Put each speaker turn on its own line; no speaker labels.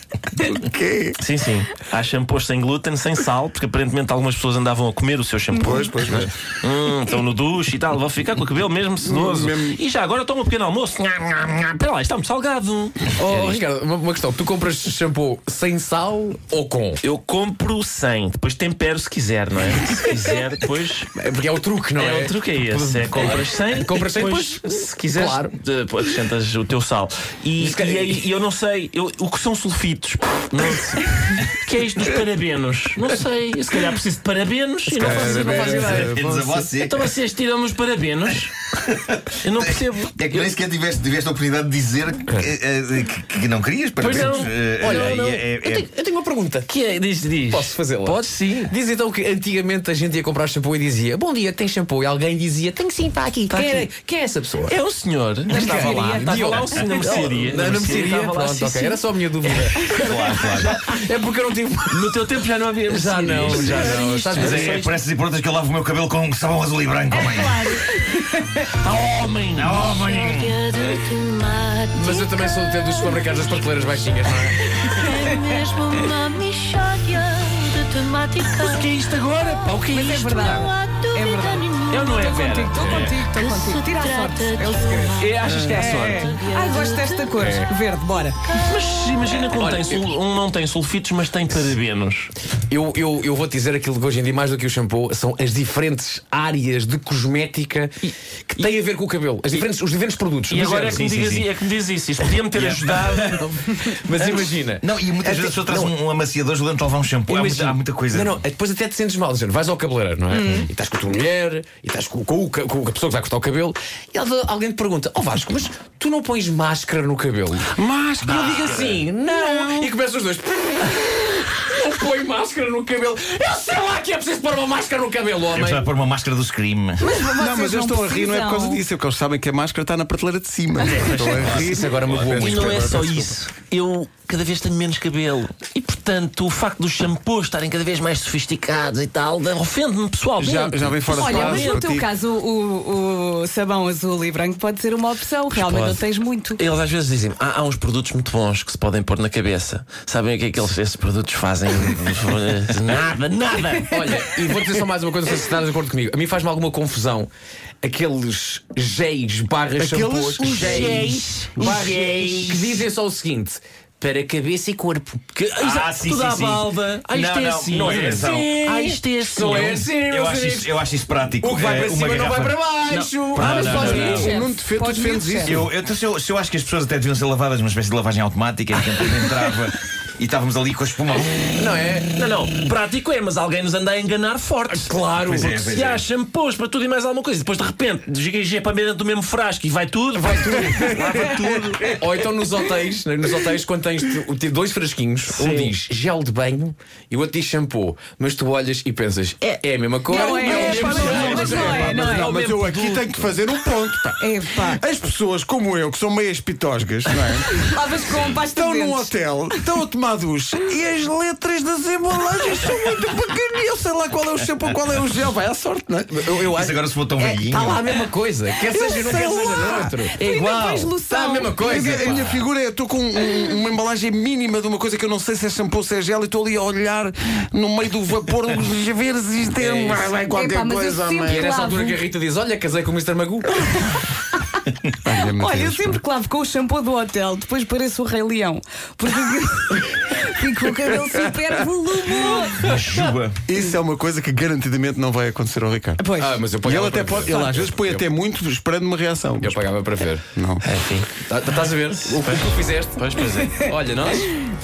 Ok.
Sim, sim. Há shampoos sem glúten, sem sal, porque aparentemente algumas pessoas andavam a comer o seu shampoo.
Pois, pois, pois.
Hum, estão no duche e tal, vou ficar com o cabelo mesmo sedoso.
Mesmo-
E já agora toma um pequeno almoço. Nham, nham, nham. Espera lá, está muito salgado.
Oh, Ricardo, uma, uma questão: tu compras shampoo sem sal ou com?
Eu compro 100, depois tempero se quiser, não é? Se quiser, depois.
É Porque é o truque, não
É,
é?
o truque é esse. É, compras 100,
Compras 100,
depois,
depois,
se quiseres,
claro.
de- acrescentas o teu sal. E,
Mas, cara,
e aí, eu não sei, eu- o que são sulfitos? Não sei. O que é isto dos parabenos? Não sei, eu se calhar preciso de parabenos e não faço não faço ideia.
Menos a você.
Então vocês tiram-me os parabenos? Eu não percebo.
É que nem sequer tiveste, tiveste a oportunidade de dizer que, eh, eh, que- que não querias para
Pois
ver.
não.
Eh,
Olha,
eh,
não,
é-
eu,
é-
tenho, eu tenho uma pergunta.
Que é? Diz, diz.
Posso fazê-la?
Pode sim.
Diz então que antigamente a gente ia comprar shampoo e dizia Bom dia, tem shampoo? E alguém dizia Tenho sim, está aqui. quem, era- quem é essa pessoa?
Tá É o senhor. Estava lá. Estava lá o senhor na mercearia.
Na mercearia,
Estava lá,
pronto,
sim,
ok.
sim.
Era só a minha dúvida.
claro, claro.
é porque eu não tive.
No teu tempo já não havia
Já
mercearia.
não, já
Isto
não.
era
Estás a
Mas
dizer
é,
só
é
isto. É
por essas hipóteses que eu lavo o meu cabelo com sabão azul e branco, homem.
Ah, homem!
Ah, homem.
Mistória de temáticas.
Mas eu também sou do tempo dos supermercados das prateleiras baixinhas, não é?
É mesmo uma mistória de matemática.
que é isto agora? Pá, o que é
Mas é
isto?
verdade.
Não há
É
dúvida
verdade.
nenhuma.
Eu não é
Estou
Vera.
contigo, estou contigo, estou
Que
contigo.
se
Tira a sorte.
trata
É o
de
segredo.
uma
É, achas que é a sorte?
Ai, gosto desta cor. Verde, bora.
Mas imagina que um,
Olha,
tem sul- um não tem sulfitos, mas tem parabenos.
Eu, eu, eu vou dizer aquilo que hoje em dia, mais do que o shampoo, são as diferentes áreas de cosmética que têm a ver com o cabelo. As diferentes, os diferentes produtos.
E
do
agora é
género.
que, me digas, é que me diz isso. Isto podia-me ter ajudado.
Mas imagina.
Não, e muitas
Até-
vezes a pessoa traz um, um amaciador ajudando a levar um shampoo. Há muita,
Imagina.
há muita coisa.
Não, não, depois até te sentes mal. Dizer, vais ao cabeleireiro, não é? E estás com a tua mulher, e estás com, com o ca- com a pessoa que vai cortar o cabelo, e ela- alguém te pergunta: Ó Vasco, mas tu não pões máscara no cabelo? Máscara? Eu digo assim: não. E começam os dois. Não põe máscara no cabelo. Eu sei lá que é preciso pôr uma máscara no cabelo,
Eu
homem.
precisava pôr uma máscara do Scream.
Não, mas eu
não
estou a rir, não é por causa
precisam.
disso, é porque eles sabem que a máscara está na prateleira de cima. Estou a rir.
Isso agora me
Peço
voou
E
desculpa,
não é só
peço desculpa.
isso. Eu cada vez tenho menos cabelo. E portanto, o facto dos shampoos estarem cada vez mais sofisticados e tal, eh, ofende-me pessoalmente.
Já, já vem fora de
Olha, mas
prazo
no
para
teu
ti.
caso, o, o sabão azul e branco pode ser uma opção. Realmente
Pode.
não tens muito.
Eles às vezes dizem há, há uns produtos muito bons que se podem pôr na cabeça. Sabem o que é que eles, esses produtos fazem? nada, nada!
Olha, e vou dizer só mais uma coisa, se estás de acordo comigo. A mim faz-me alguma confusão aqueles géis barras shampoos.
os
géis. barras que dizem só o seguinte. Para cabeça e corpo. Que,
Ah, sim,
tudo
sim,
à
sim.
balda. Ah, isto
Não,
é
não,
assim.
não é, não.
Ah, isto é assim.
Não é assim,
Eu
meus
acho,
amigos.
isso, eu acho isso prático.
O que vai
É,
para
uma
cima não vai
garrafa-
para baixo.
Ah, mas faz
não,
isso. Nuno defende- tu
Pode
defendes isso.
mesmo, chefe.
Eu, eu, se, eu, se eu acho que as pessoas até deviam ser lavadas numa espécie de lavagem automática, em que a gente entrava e estávamos ali com a espuma. hum,
Não é?
Não, não, prático é, mas alguém nos anda a enganar forte. Ah, Claro,
Pois é,
porque
pois
se
é.
há shampoos para tudo e mais alguma coisa, depois de repente desgaja para dentro do mesmo frasco e vai tudo, vai tudo, lava tudo.
Ou então nos hotéis, né, nos hotéis quando tens tu- tu- dois frasquinhos, um diz gel de banho e o outro diz shampoo. Mas tu olhas e pensas, é, é a mesma coisa.
Não é,
o
é,
mesmo
pá,
sabor.
não, mas não é, não é.
Não, mas eu aqui tenho que fazer um ponto. pá.
É pá.
As pessoas como eu, que são meias pitosgas, não é?
Lavas com pasta
Estão
de
num
dentes.
hotel, estão a tomar ducha e as letras das embalagens são muito pequenas. Eu sei lá qual é o shampoo, qual é o gel. Vai à sorte, não é? Eu, eu
Mas agora se for tão
É,
velhinho.
Está lá a mesma coisa. Quer
Eu
seja, não
sei
quer seja
lá.
no outro.
Tu
É
ainda
igual.
tens noção.
Está a mesma coisa.
A, a
pá.
minha figura é: eu estou com um- uma embalagem mínima de uma coisa que eu não sei se é shampoo, se é gel, e estou ali a olhar no meio do vapor, os ver se isto é uma- vai qualquer
Epá, mas eu
coisa.
sempre
E é nessa
Claro.
altura que a Rita diz: Olha, casei com o Mr. Magu.
Olha, eu sempre clavo com o shampoo do hotel, depois pareço o Rei Leão. Porque fico com o cabelo super volumoso.
Juba.
Isso é uma coisa que garantidamente não vai acontecer ao Ricardo.
Pois.
Ah, mas eu
E
pagava
ele até
para
pode,
ver.
ele às vezes põe até muito esperando uma reação.
Eu pagava para ver.
Não.
Enfim,
Tá- Estás a ver? O que tu fizeste?
pois, pois é.
Olha, nós.